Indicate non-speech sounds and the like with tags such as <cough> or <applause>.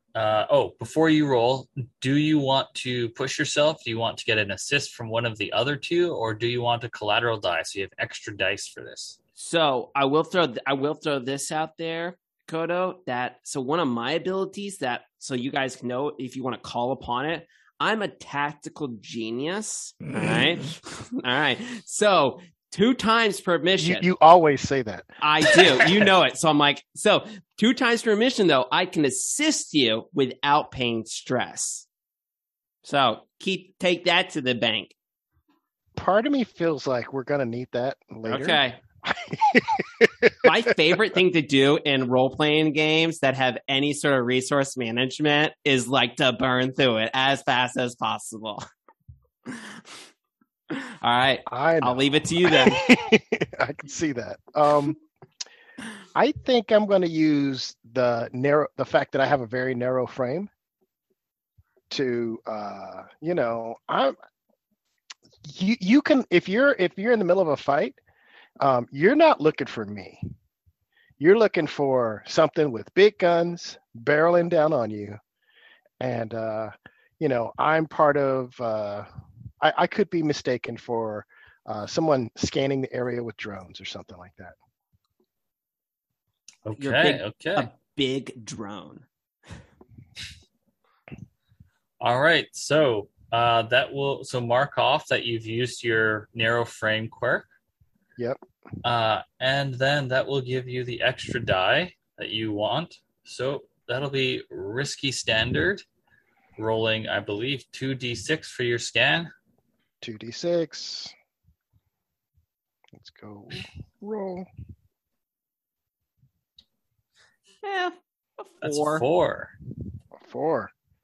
uh, oh, before you roll, do you want to push yourself? Do you want to get an assist from one of the other two, or do you want a collateral die so you have extra dice for this? So I will throw th- I will throw this out there, Kodo. That so one of my abilities that so you guys know if you want to call upon it. I'm a tactical genius. All right, <laughs> all right. So two times per mission. You, you always say that. I do. You know it. So I'm like, so two times per mission, though, I can assist you without paying stress. So keep take that to the bank. Part of me feels like we're gonna need that later. Okay. My favorite thing to do in role playing games that have any sort of resource management is like to burn through it as fast as possible. <laughs> All right. I I'll leave it to you then. <laughs> I can see that. Um, I think I'm going to use the narrow, the fact that I have a very narrow frame to, uh, you know, I'm. You you can if you're if you're in the middle of a fight, um, you're not looking for me. You're looking for something with big guns barreling down on you, and uh, you know I'm part of. Uh, I, I could be mistaken for uh, someone scanning the area with drones or something like that. Okay, big, okay. A big drone. All right, so uh, that will so mark off that you've used your narrow frame quirk. Yep. Uh, and then that will give you the extra die that you want. So that'll be risky standard, rolling, I believe, two d6 for your scan. 2d6. Let's go roll. Yeah, That's four. four. Four.